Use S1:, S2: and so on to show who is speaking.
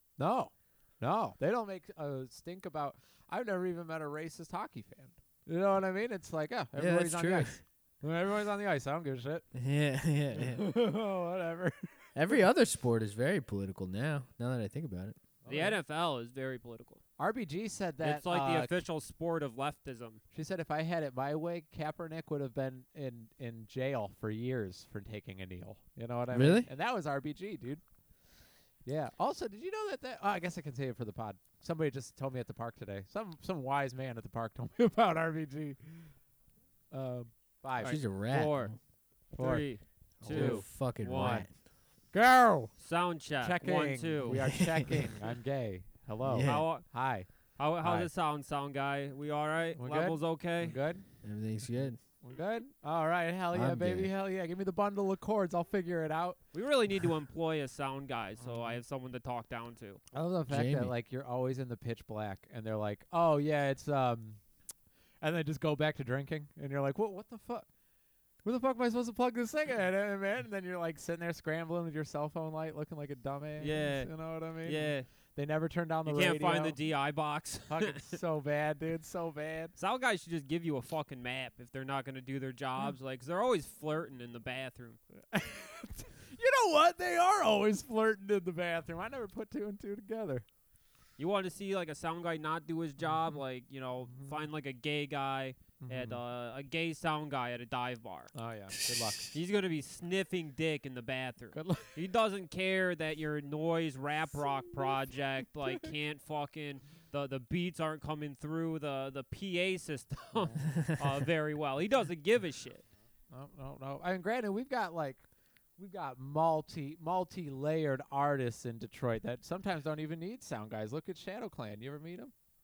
S1: No, no, they don't make a stink about. I've never even met a racist hockey fan. You know what I mean? It's like, oh,
S2: Yeah,
S1: everybody's
S2: that's
S1: on
S2: true.
S1: the ice. Everybody's on the ice. I don't give a shit.
S2: Yeah, yeah, yeah.
S1: Whatever.
S2: Every other sport is very political now. Now that I think about it,
S3: The NFL is very political.
S1: RBG said Oh, that.
S3: it's like
S1: uh,
S3: the official sport of leftism.
S1: She said if I had it my way, Kaepernick would have been in in jail for years for taking a kneel. You know what I mean?
S2: Really?
S1: And that was RBG, dude. Yeah. Also, did you know that that? Oh, I guess I can say it for the pod. Somebody just told me at the park today. Some some wise man at the park told me about RBG. Um, five.
S2: she's a rat.
S3: Four,
S1: Four. Oh.
S3: Three,
S2: She's a
S3: two,
S2: fucking
S3: one.
S2: rat.
S1: Go.
S3: sound check.
S1: Checking.
S3: One, two.
S1: We are checking. I'm gay. Hello.
S2: Yeah.
S3: How
S1: Hi.
S3: how how
S1: Hi.
S3: the sound sound guy? We all right?
S1: We good?
S3: Levels
S1: I'm
S3: okay?
S1: good.
S2: Everything's good.
S1: I'm good. All right. Hell yeah,
S2: I'm
S1: baby.
S2: gay.
S1: Hell yeah. Give me the bundle of cords. I'll figure it out.
S3: We really need to employ a sound guy
S1: Um,
S3: so I have someone to talk down to.
S1: I love the fact that
S2: Jamie.
S1: like you're always in the pitch black, and they're like, "Oh yeah, it's um," and then just go back to drinking, and you're like, "What? What the fuck? Where the fuck am I supposed to plug this thing in, uh, man?" And then you're like sitting there scrambling with your cell phone light, looking like a dumbass.
S3: Yeah.
S1: you know what I mean?
S3: Yeah.
S1: They never turn down the
S3: You can't
S1: radio.
S3: find the DI box.
S1: Fucking so bad, dude. So bad.
S3: Sound guys should just give you a fucking map if they're not going to do their jobs. Like, 'cause they're always flirting in the bathroom.
S1: You know what? They are always flirting in the bathroom. I never put two and two together.
S3: You want to see like a sound guy not do his job, like you know,
S1: Mhm.
S3: find like a gay guy at
S1: Mhm.
S3: uh, a gay sound guy at a dive bar.
S1: oh yeah. Good luck.
S3: He's gonna be sniffing dick in the bathroom.
S1: Good luck.
S3: He doesn't care that your noise rap rock project like can't fucking the the beats aren't coming through the the PA system uh, very well. He doesn't give a shit.
S1: no, no, no. I mean, granted, we've got like we've got multi multi layered artists in Detroit that sometimes don't even need sound guys. Look at Shadow Clan. You ever meet him?